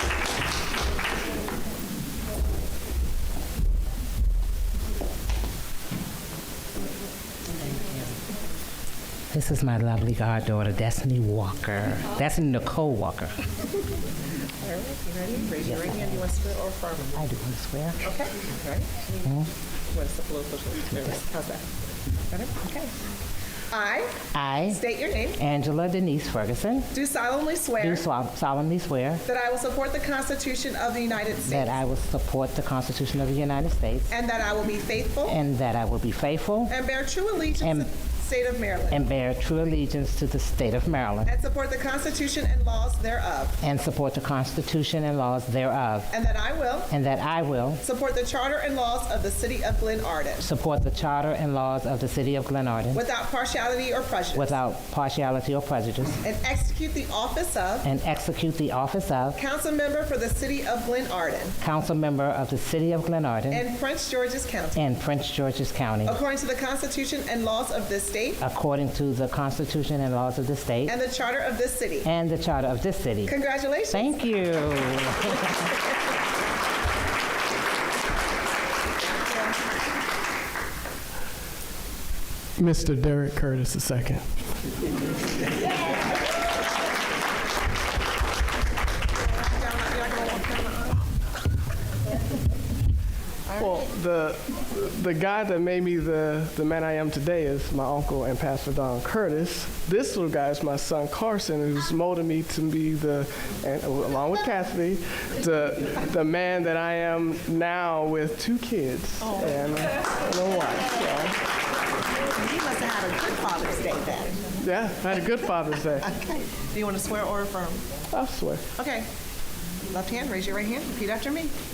This is my lovely goddaughter, Destiny Walker. Destiny Nicole Walker. All right, you ready? Raise your right hand. You want to swear or affirm? I do want to swear. Okay, all right. You want to step a little closer to the camera? How's that? Ready? Okay. I I, state your name, Angela Denise Ferguson, do solemnly do swear sol- solemnly swear that I will support the Constitution of the United that States I will support the Constitution of the United States and that I will be faithful and that I will be faithful and bear true allegiance to And- the state of Maryland and bear true allegiance to the state of Maryland and support the Constitution and laws thereof and support the Constitution and laws thereof, and that I will and that I will support the charter and laws of the city of Glen Arden support the charter and laws of the city of Glen Arden without partiality or prejudice without partiality or prejudice and execute the office of and execute the office of council member for the city of Glen Arden council member of the city of Glen Arden and Prince George's County in Prince George's County, according to the Constitution and laws of this state according to the Constitution and laws of the state and the charter of this city. and the charter of this city. Congratulations. Thank you. Mr. Derek Curtis II. Well, the, the guy that made me the, the man I am today is my uncle and Pastor Don Curtis. This little guy is my son Carson, who's molded me to be the, and along with Cassidy, the, the man that I am now with two kids and, and a wife. so. You must have had a good Father's Day then. Yeah, I had a good Father's Day. Okay. Do you want to swear or affirm? I swear. Okay. Left hand, raise your right hand, repeat after me.